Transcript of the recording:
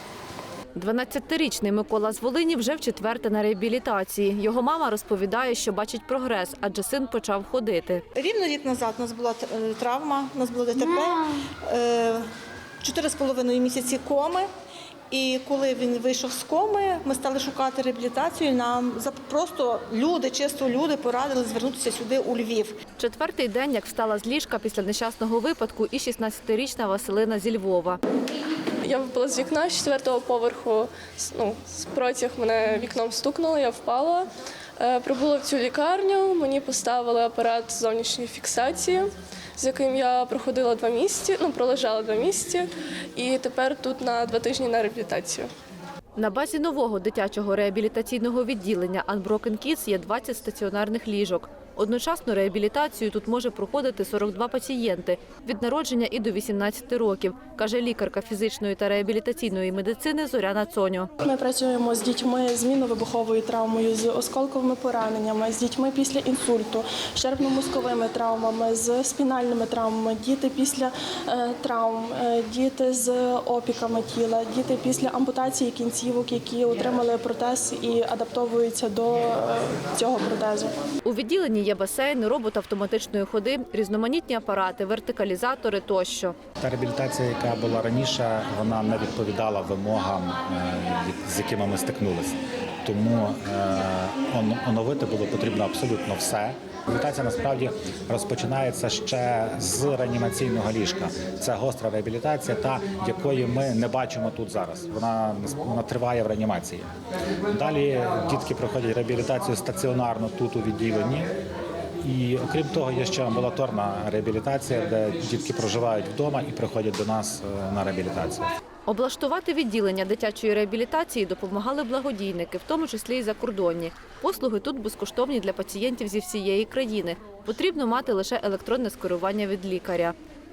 12-річний Микола з Волині вже в четверте на реабілітації. Його мама розповідає, що бачить прогрес, адже син почав ходити. Рівно рік назад у нас була е, травма, у нас було ДТП, е, чотири з половиною місяці коми. І коли він вийшов з коми, ми стали шукати реабілітацію. Нам за- просто люди, чисто люди порадили звернутися сюди у Львів. Четвертий день, як встала з ліжка після нещасного випадку, і 16-річна Василина зі Львова. Я випала з вікна з четвертого поверху. Ну, з протяг мене вікном стукнуло, я впала. Е, Прибула в цю лікарню, мені поставили апарат зовнішньої фіксації, з яким я проходила два місяці, ну, пролежала два місяці, і тепер тут на два тижні на реабілітацію. На базі нового дитячого реабілітаційного відділення Unbroken Kids є 20 стаціонарних ліжок. Одночасно реабілітацію тут може проходити 42 пацієнти від народження і до 18 років, каже лікарка фізичної та реабілітаційної медицини Зоряна Цоньо. Ми працюємо з дітьми з мінно-вибуховою травмою, з осколковими пораненнями, з дітьми після інсульту, з черепно-мозковими травмами, з спінальними травмами, діти після е, травм, е, діти з опіками тіла, діти після ампутації кінцівок, які отримали протез і адаптовуються до е, цього протезу. У відділенні є басейн, робот автоматичної ходи, різноманітні апарати, вертикалізатори тощо. Та реабілітація, яка була раніше, вона не відповідала вимогам, е, з якими ми стикнулися. Тому е, оновити було потрібно абсолютно все. Реабілітація насправді розпочинається ще з реанімаційного ліжка. Це гостра реабілітація, та якої ми не бачимо тут зараз. Вона, вона триває в реанімації. Далі дітки проходять реабілітацію стаціонарно тут у відділенні. І окрім того, є ще амбулаторна реабілітація, де дітки проживають вдома і приходять до нас е, на реабілітацію. Облаштувати відділення дитячої реабілітації допомагали благодійники, в тому числі і закордонні. Послуги тут безкоштовні для пацієнтів зі всієї країни. Потрібно мати лише електронне скерування від лікаря.